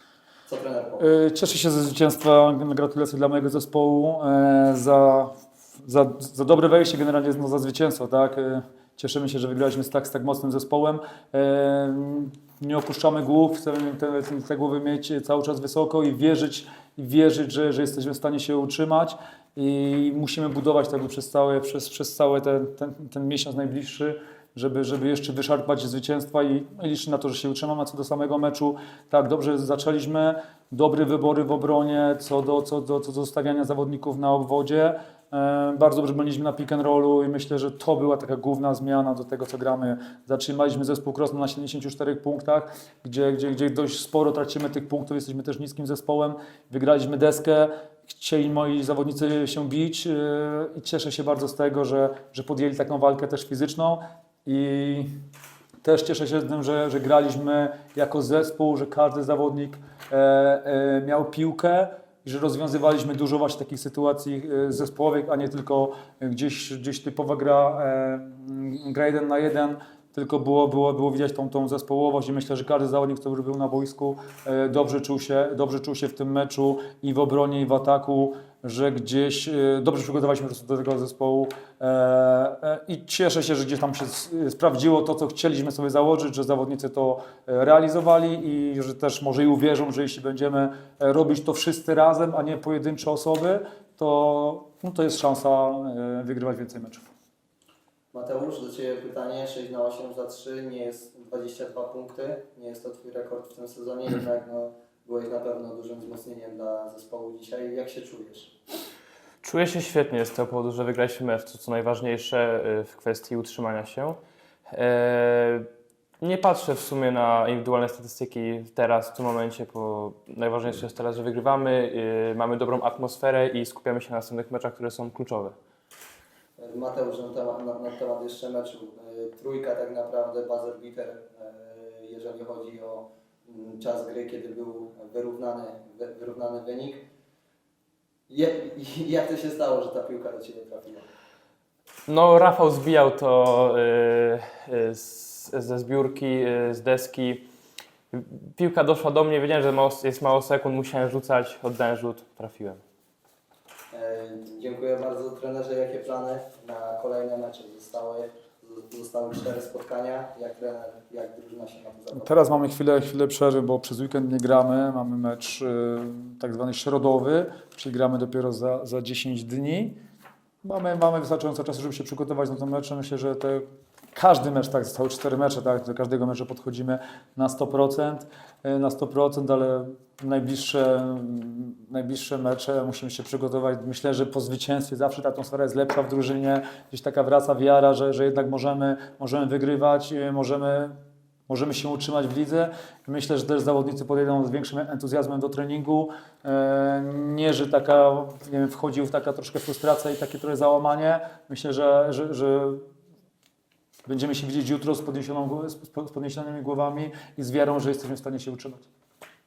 Co trener powie? E, Cieszę się ze zwycięstwa. Gratulacje dla mojego zespołu e, za, za, za dobre wejście, generalnie no, za zwycięstwo. Tak? Cieszymy się, że wygraliśmy z tak, z tak mocnym zespołem. Nie opuszczamy głów, chcemy te, te, głowy mieć cały czas wysoko i wierzyć, wierzyć że, że jesteśmy w stanie się utrzymać. I musimy budować tego przez cały, przez, przez cały ten, ten, ten miesiąc najbliższy, żeby, żeby jeszcze wyszarpać zwycięstwa i liczę na to, że się utrzymamy. A co do samego meczu, tak, dobrze zaczęliśmy, dobre wybory w obronie, co do, co do, co do stawiania zawodników na obwodzie. E, Bardzo dobrze byliśmy na pick and rollu i myślę, że to była taka główna zmiana do tego, co gramy. Zatrzymaliśmy zespół Krosno na 74 punktach, gdzie, gdzie, gdzie dość sporo tracimy tych punktów, jesteśmy też niskim zespołem. Wygraliśmy deskę, chcieli moi zawodnicy się bić e, i cieszę się bardzo z tego, że, że podjęli taką walkę też fizyczną i też cieszę się z tym, że, że graliśmy jako zespół, że każdy zawodnik e, e, miał piłkę i że rozwiązywaliśmy dużo właśnie takich sytuacji e, zespołowych, a nie tylko gdzieś, gdzieś typowa gra, e, gra jeden na jeden, tylko było, było, było widać tą, tą zespołowość i myślę, że każdy zawodnik, który był na boisku, e, dobrze czuł, się, dobrze czuł się w tym meczu i w obronie, i w ataku, że gdzieś e, dobrze przygotowaliśmy prostu do tego zespołu e, i cieszę się, że gdzieś tam się sprawdziło to, co chcieliśmy sobie założyć, że zawodnicy to realizowali i że też może i uwierzą, że jeśli będziemy robić to wszyscy razem, a nie pojedyncze osoby, to, no to jest szansa wygrywać więcej meczów. Mateusz, do Ciebie pytanie, 6 na 8 za 3, nie jest 22 punkty, nie jest to Twój rekord w tym sezonie, jednak no, byłeś na pewno dużym wzmocnieniem dla zespołu dzisiaj. Jak się czujesz? Czuję się świetnie z tego powodu, że wygraliśmy mecz, co, co najważniejsze y, w kwestii utrzymania się. E, Nie patrzę w sumie na indywidualne statystyki teraz, w tym momencie, bo najważniejsze jest teraz, że wygrywamy, y, mamy dobrą atmosferę i skupiamy się na następnych meczach, które są kluczowe. Mateusz, na temat, na, na temat jeszcze meczu. E, Trójka tak naprawdę, buzzer beater, e, jeżeli chodzi o mm, czas gry, kiedy był wyrównany, wy- wyrównany wynik. Jak to się stało, że ta piłka do Ciebie trafiła? No, Rafał zbijał to z, ze zbiórki, z deski. Piłka doszła do mnie, wiedziałem, że jest mało sekund, musiałem rzucać, oddałem rzut, trafiłem. E, Dziękuję bardzo trenerze. Jakie plany na kolejne mecze zostały? Zostały cztery spotkania. Jak trener, jak drużyna się na? Teraz mamy chwilę, chwilę przerwy, bo przez weekend nie gramy. Mamy mecz y, tak zwany środowy, czyli gramy dopiero za, za 10 dni. Mamy, mamy wystarczająco czasu, żeby się przygotować na ten mecz. Myślę, że te, każdy mecz, tak, zostały cztery mecze, tak, do każdego meczu podchodzimy na 100%, y, na 100%, ale najbliższe, najbliższe mecze musimy się przygotować. Myślę, że po zwycięstwie zawsze ta atmosfera jest lepsza w drużynie, gdzieś taka wraca wiara, że, że jednak możemy, możemy wygrywać, y, możemy możemy się utrzymać w lidze. Myślę, że też zawodnicy podejdą z większym entuzjazmem do treningu. E, Nie, że taka, nie wiem, wchodził w taka troszkę frustracja i takie trochę załamanie. Myślę, że, że, że będziemy się widzieć jutro z, podniesioną, z podniesionymi głowami i z wiarą, że jesteśmy w stanie się utrzymać.